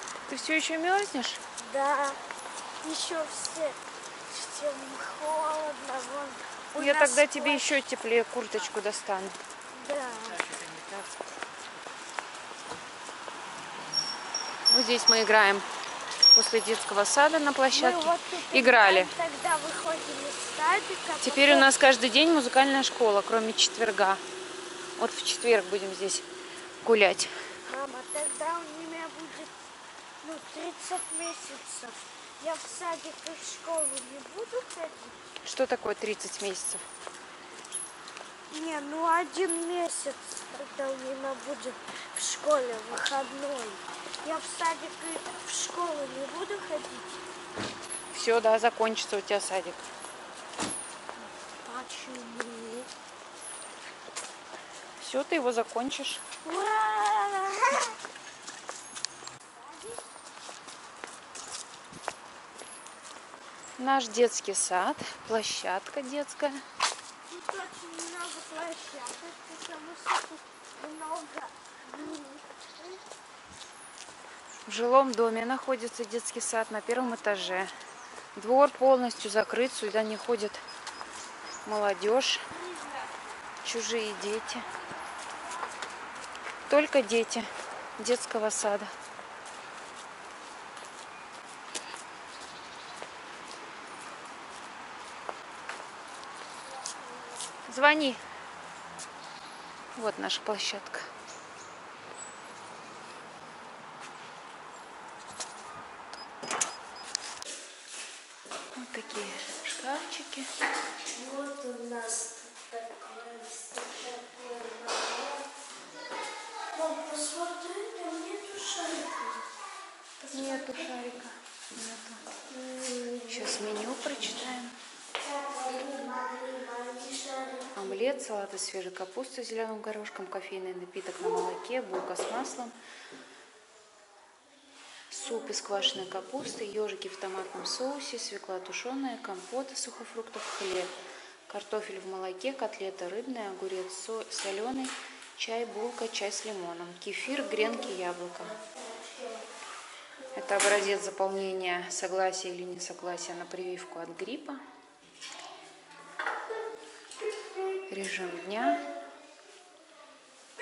Ты все еще мерзнешь? Да, еще все, всем холодно. Вон, у Я тогда тебе еще теплее курточку достану. Да. Вот здесь мы играем после детского сада на Мы площадке. вот Играли. Тогда выходим из садика. Теперь у потом- нас каждый день музыкальная школа, кроме четверга. Вот в четверг будем здесь гулять. Мама, тогда у меня будет ну, 30 месяцев. Я в садик и в школу не буду ходить. Что такое 30 месяцев? Не, ну один месяц тогда у меня будет в школе выходной. Я в садик и в школу не буду ходить. Все, да, закончится у тебя садик. Почему? Все, ты его закончишь. Ура! Наш детский сад, площадка детская. Тут очень много площадок, потому что тут много. В жилом доме находится детский сад на первом этаже. Двор полностью закрыт, сюда не ходит молодежь, чужие дети. Только дети детского сада. Звони. Вот наша площадка. Вот такие шкафчики. Вот у нас такое, такое. Мам, посмотри, там нету шарика. Нету шарика. Нету. Сейчас меню прочитаем. Омлет, салат из свежей капусты с зеленым горошком, кофейный напиток на молоке, булка с маслом, суп из квашеной капусты, ежики в томатном соусе, свекла тушеная, компот из сухофруктов, хлеб, картофель в молоке, котлета рыбная, огурец со- соленый, чай, булка, чай с лимоном, кефир, гренки, яблоко. Это образец заполнения согласия или несогласия на прививку от гриппа. Режим дня.